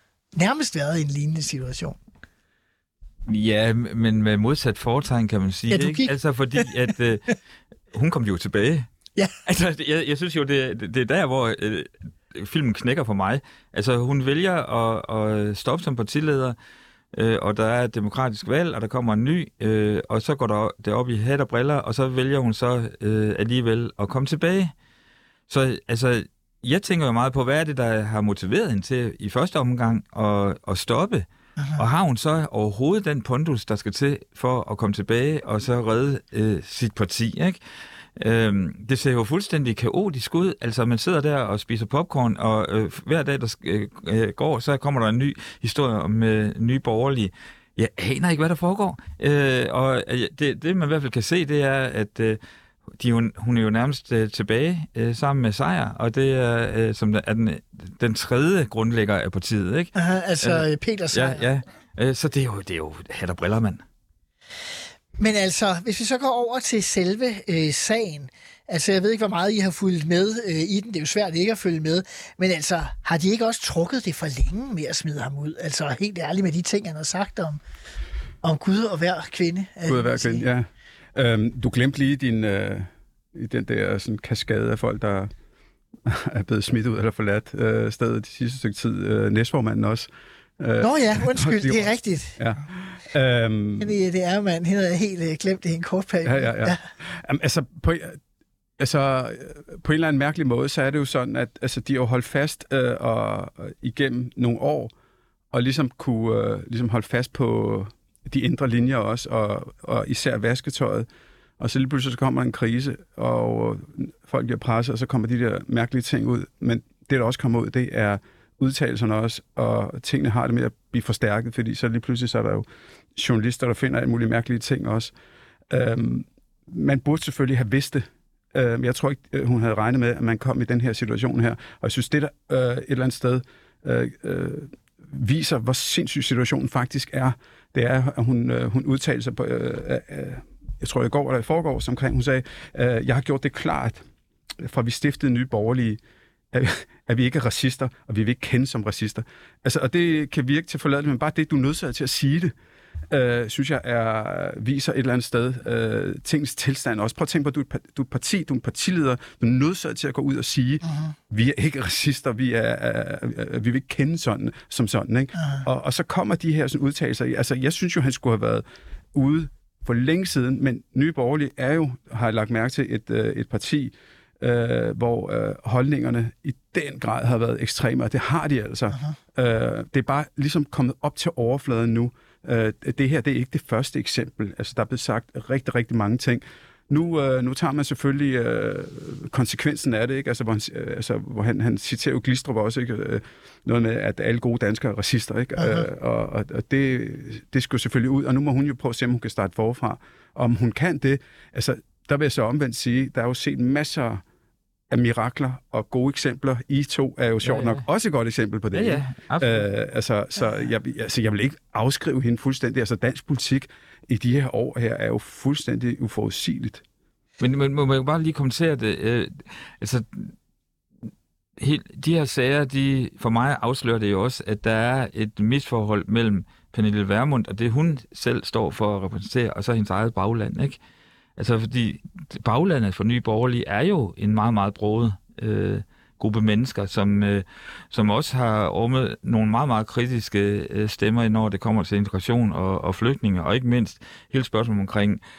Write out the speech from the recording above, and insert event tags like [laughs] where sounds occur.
nærmest været i en lignende situation. Ja, men med modsat foretegn, kan man sige. Ja, du ikke? gik. Altså, fordi at, øh, hun kom jo tilbage. Ja. Altså, jeg, jeg synes jo, det, det er der, hvor øh, filmen knækker for mig. Altså, hun vælger at, at stoppe som partileder, øh, og der er et demokratisk valg, og der kommer en ny, øh, og så går der det op i hat og briller, og så vælger hun så øh, alligevel at komme tilbage. Så altså, jeg tænker jo meget på, hvad er det, der har motiveret hende til i første omgang at, at stoppe? Aha. Og har hun så overhovedet den pondus, der skal til for at komme tilbage og så redde øh, sit parti, ikke? Øhm, det ser jo fuldstændig kaotisk ud. Altså, man sidder der og spiser popcorn, og øh, hver dag, der øh, øh, går, så kommer der en ny historie om øh, nye borgerlige. Jeg aner ikke, hvad der foregår. Øh, og øh, det, det, man i hvert fald kan se, det er, at øh, de, hun, hun er jo nærmest øh, tilbage øh, sammen med Sejr, og det er, øh, som er den, den tredje grundlægger af partiet, ikke? Aha, altså øh, Peter Ja, Seier. ja. Øh, så det er jo, det er jo hat og briller, mand. Men altså, hvis vi så går over til selve øh, sagen, altså jeg ved ikke, hvor meget I har fulgt med øh, i den, det er jo svært ikke at følge med, men altså, har de ikke også trukket det for længe med at smide ham ud? Altså helt ærligt med de ting, han har sagt om, om Gud og hver kvinde. Gud det, hver kvinde, siger. ja. Øhm, du glemte lige din, øh, den der sådan, kaskade af folk, der [laughs] er blevet smidt ud eller forladt øh, stedet de sidste stykke tid. Øh, næstformanden også. Øh, Nå ja, [laughs] undskyld, det er rigtigt. Ja. Øhm, Men det, er man, hende havde helt øh, glemt i en kort periode. Ja, ja, ja. Jamen, altså, på, altså, på en eller anden mærkelig måde, så er det jo sådan, at altså, de har holdt fast øh, og, og igennem nogle år, og ligesom kunne øh, ligesom holde fast på de indre linjer også, og, og især vasketøjet. Og så lige pludselig så kommer en krise, og folk bliver presset, og så kommer de der mærkelige ting ud. Men det, der også kommer ud, det er udtalelserne også, og tingene har det med at blive forstærket, fordi så lige pludselig så er der jo journalister, der finder alle mulige mærkelige ting også. Øhm, man burde selvfølgelig have vidst det, øh, jeg tror ikke, øh, hun havde regnet med, at man kom i den her situation her. Og jeg synes, det der øh, et eller andet sted øh, øh, viser, hvor sindssyg situationen faktisk er, det er, at hun, øh, hun udtalte sig på, øh, øh, jeg tror i går eller i forgårs omkring, hun sagde, øh, jeg har gjort det klart, fra vi stiftede nye borgerlige, at, at vi ikke er racister, og vi vil ikke kende som racister. Altså, og det kan virke til forladeligt, men bare det, du er nødt til at sige det, øh, synes jeg er, viser et eller andet sted øh, tingens tilstand også. Prøv at tænke på, at du er, du er parti, du er en partileder, du er nødt til at gå ud og sige, uh-huh. vi er ikke racister, vi, er, er, er, vi vil ikke kende sådan, som sådan. Ikke? Uh-huh. Og, og så kommer de her sådan, udtalelser. Altså, jeg synes jo, han skulle have været ude for længe siden, men Nye Borgerlige er jo, har jeg lagt mærke til, et, øh, et parti, øh, hvor øh, holdningerne i den grad har været ekstreme, og det har de altså. Uh-huh. Øh, det er bare ligesom kommet op til overfladen nu. Øh, det her det er ikke det første eksempel. Altså, der er blevet sagt rigtig, rigtig mange ting. Nu, øh, nu tager man selvfølgelig øh, konsekvensen af det, ikke? Altså, hvor han, øh, altså, hvor han, han citerer jo Glistrup også, ikke? Øh, noget med, at alle gode danskere er racister, ikke? Øh, og og, og det, det skulle selvfølgelig ud, og nu må hun jo prøve at se, om hun kan starte forfra. Om hun kan det, altså, der vil jeg så omvendt sige, der er jo set masser af mirakler og gode eksempler. I to er jo sjovt Ja, ja. nok også et godt eksempel på det. Ja, ja. Øh, altså, så jeg, altså, jeg vil ikke afskrive hende fuldstændig. Altså, dansk politik i de her år her er jo fuldstændig uforudsigeligt. Men, men må man bare lige kommentere det? Øh, altså, helt, de her sager, de, for mig afslører det jo også, at der er et misforhold mellem Pernille Vermund og det, hun selv står for at repræsentere, og så hendes eget bagland, ikke? Altså, fordi baglandet for Nye Borgerlige er jo en meget, meget broget øh, gruppe mennesker, som, øh, som også har rummet nogle meget, meget kritiske øh, stemmer, når det kommer til integration og, og flygtninge, og ikke mindst hele spørgsmålet omkring